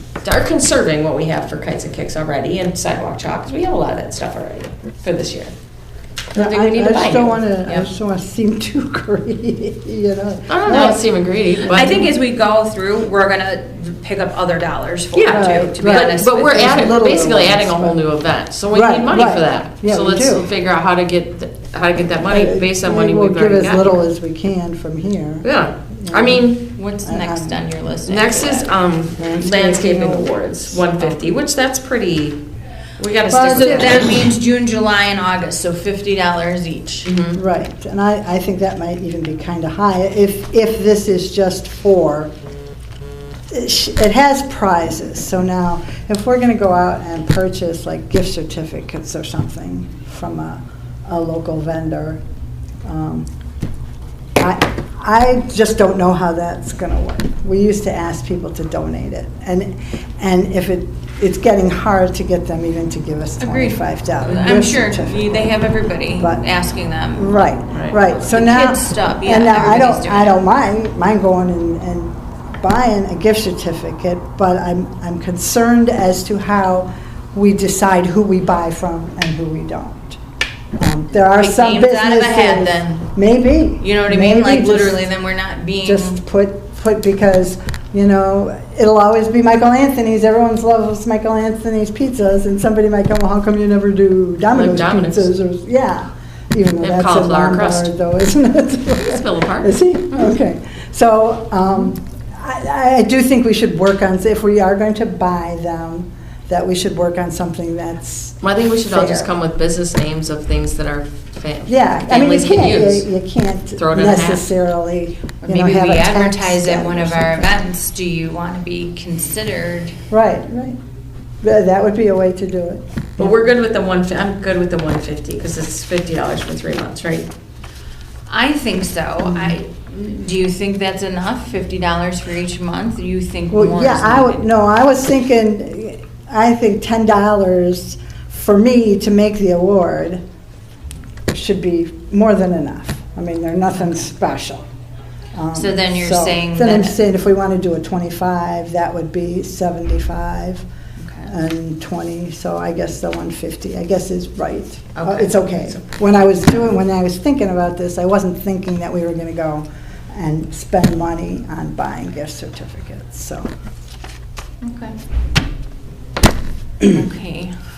or conserving what we have for kites and kicks already and sidewalk chalk, 'cause we have a lot of that stuff already for this year. I Yeah, don't think we I I need to buy just don't new. want to, I Yeah. just don't want to seem too greedy, you know? I don't know, it seemed greedy, but. I think as we go through, we're gonna pick up other dollars for it Yeah, too, to be but, honest but with we're you. adding, little basically events, adding a whole but- new event, so we Right, need money for right. that. Yeah, So we do. let's figure out how to get, th- how to get that money based on money We'll we've give already as little got. as we can from here. Yeah, I mean. What's Uh, I- next I'm- on your list? Next after is that? um, Landscaping landscaping awards. awards, 150, which that's pretty, we gotta So stick with that that. means June, July, and August, so fifty dollars each. Right, and I, I think that might even be kind of high, if, if this is just for, it sh- it has prizes, so now, if we're gonna go out and purchase like gift certificates or something from a, a local vendor, um, I, I just don't know how that's gonna work. We used to ask people to donate it, and, and if it, it's getting hard to get them even to give us Agreed. twenty-five dollars. I'm sure you- they have everybody But- asking them. Right, Right. right, so The now. kids stuff, yeah, And now I everybody's don't, doing I it. don't mind, mind going and, and buying a gift certificate, but I'm, I'm concerned as to how we decide who we buy from and who we don't. Um, There are Like some names out of a hat, businesses- then. Maybe. You know what I mean? maybe Like just- literally, then we're not being. Just put, put because, you know, it'll always be Michael Anthony's, everyone's loves Michael Anthony's pizzas, and somebody might go, well, how come you never do Domino's Domino's. pizzas? or Yeah, even though They have that's a cauliflower Lombard crust. though, isn't it? It's Villa Park. Is he? Okay. So um, I I do think we should work on, if we are going to buy them, that we should work on something that's Well, I think we should all just fair. come with business names of things that our fa- Yeah, I mean, you families can can't, use. you- you can't Throw it in a hat. necessarily, Or you know, Maybe have we a tax advertise set at one or of our something. events, do you want to be considered? Right, right. Th- That would be a way to do it. But we're good with the one, fi- I'm good with the 150, because it's $50 for three months, right? I think so. Mm-hmm. I, do you think that's enough, fifty dollars for each month? You think more is Well, needed? yeah, I would, no, I was thinking, I think ten dollars for me to make the award should be more than enough. I mean, they're nothing special. Um, So then you're so- saying Then I'm that- saying if we want to do a twenty-five, that would be seventy-five Okay. and twenty, so I guess the one fifty, I guess is right. Uh, Okay. It's okay. When I was doing, when I was thinking about this, I wasn't thinking that we were gonna go and spend money on buying gift certificates, so. Okay. Okay.